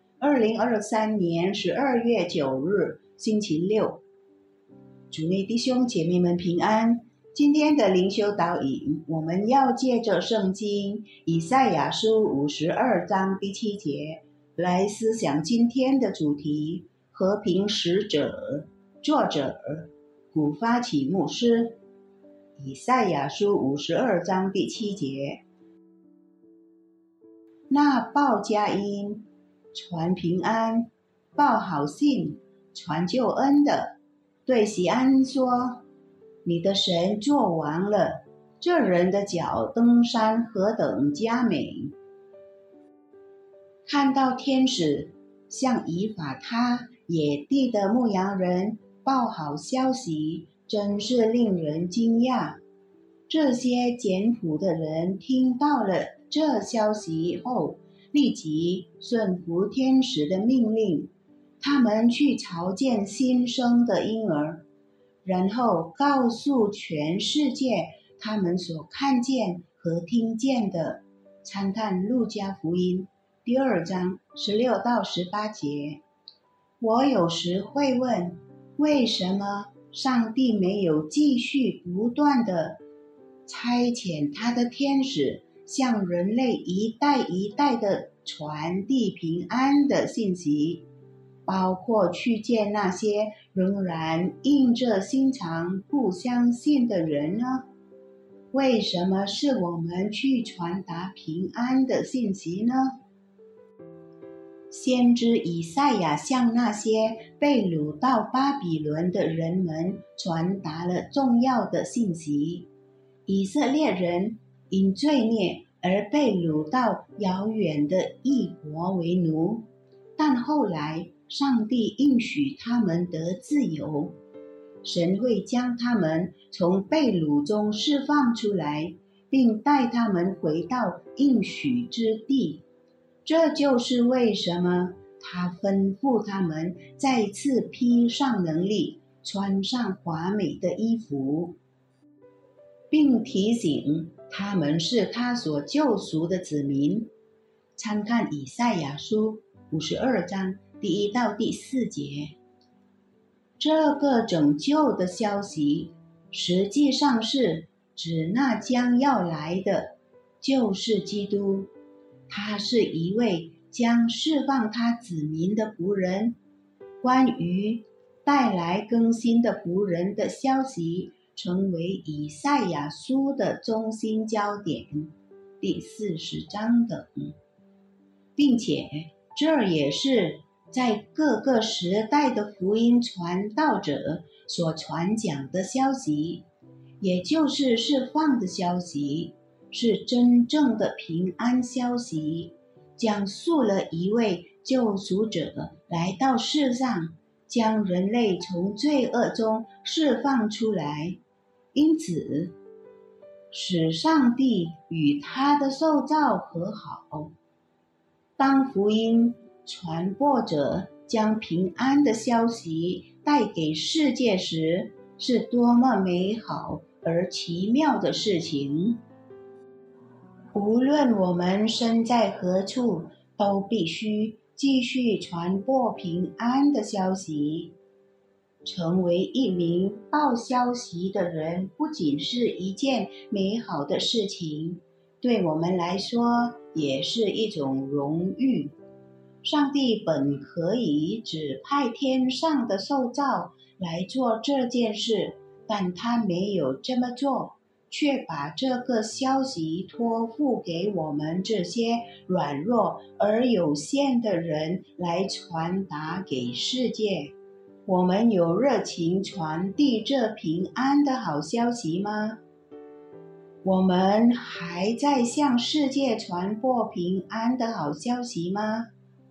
二零二三年十二月九日，星期六，主内弟兄姐妹们平安。今天的灵修导引，我们要借着圣经以赛亚书五十二章第七节来思想今天的主题：和平使者。作者古发起牧师。以赛亚书五十二章第七节。那报佳音、传平安、报好信、传救恩的，对西安说：“你的神做完了。”这人的脚登山何等佳美！看到天使向以法他野地的牧羊人报好消息，真是令人惊讶。这些简朴的人听到了。这消息后，立即顺服天使的命令，他们去朝见新生的婴儿，然后告诉全世界他们所看见和听见的。参看《路加福音》第二章十六到十八节。我有时会问：为什么上帝没有继续不断的差遣他的天使？向人类一代一代的传递平安的信息，包括去见那些仍然硬着心肠不相信的人呢？为什么是我们去传达平安的信息呢？先知以赛亚向那些被掳到巴比伦的人们传达了重要的信息：以色列人。因罪孽而被掳到遥远的异国为奴，但后来上帝应许他们得自由，神会将他们从被掳中释放出来，并带他们回到应许之地。这就是为什么他吩咐他们再次披上能力，穿上华美的衣服，并提醒。他们是他所救赎的子民。参看以赛亚书五十二章第一到第四节。这个拯救的消息，实际上是指那将要来的，就是基督。他是一位将释放他子民的仆人。关于带来更新的仆人的消息。成为以赛亚书的中心焦点，第四十章等，并且这也是在各个时代的福音传道者所传讲的消息，也就是释放的消息，是真正的平安消息，讲述了一位救赎者来到世上。将人类从罪恶中释放出来，因此使上帝与他的受造和好。当福音传播者将平安的消息带给世界时，是多么美好而奇妙的事情！无论我们身在何处，都必须。继续传播平安的消息，成为一名报消息的人，不仅是一件美好的事情，对我们来说也是一种荣誉。上帝本可以指派天上的受造来做这件事，但他没有这么做。却把这个消息托付给我们这些软弱而有限的人来传达给世界。我们有热情传递这平安的好消息吗？我们还在向世界传播平安的好消息吗？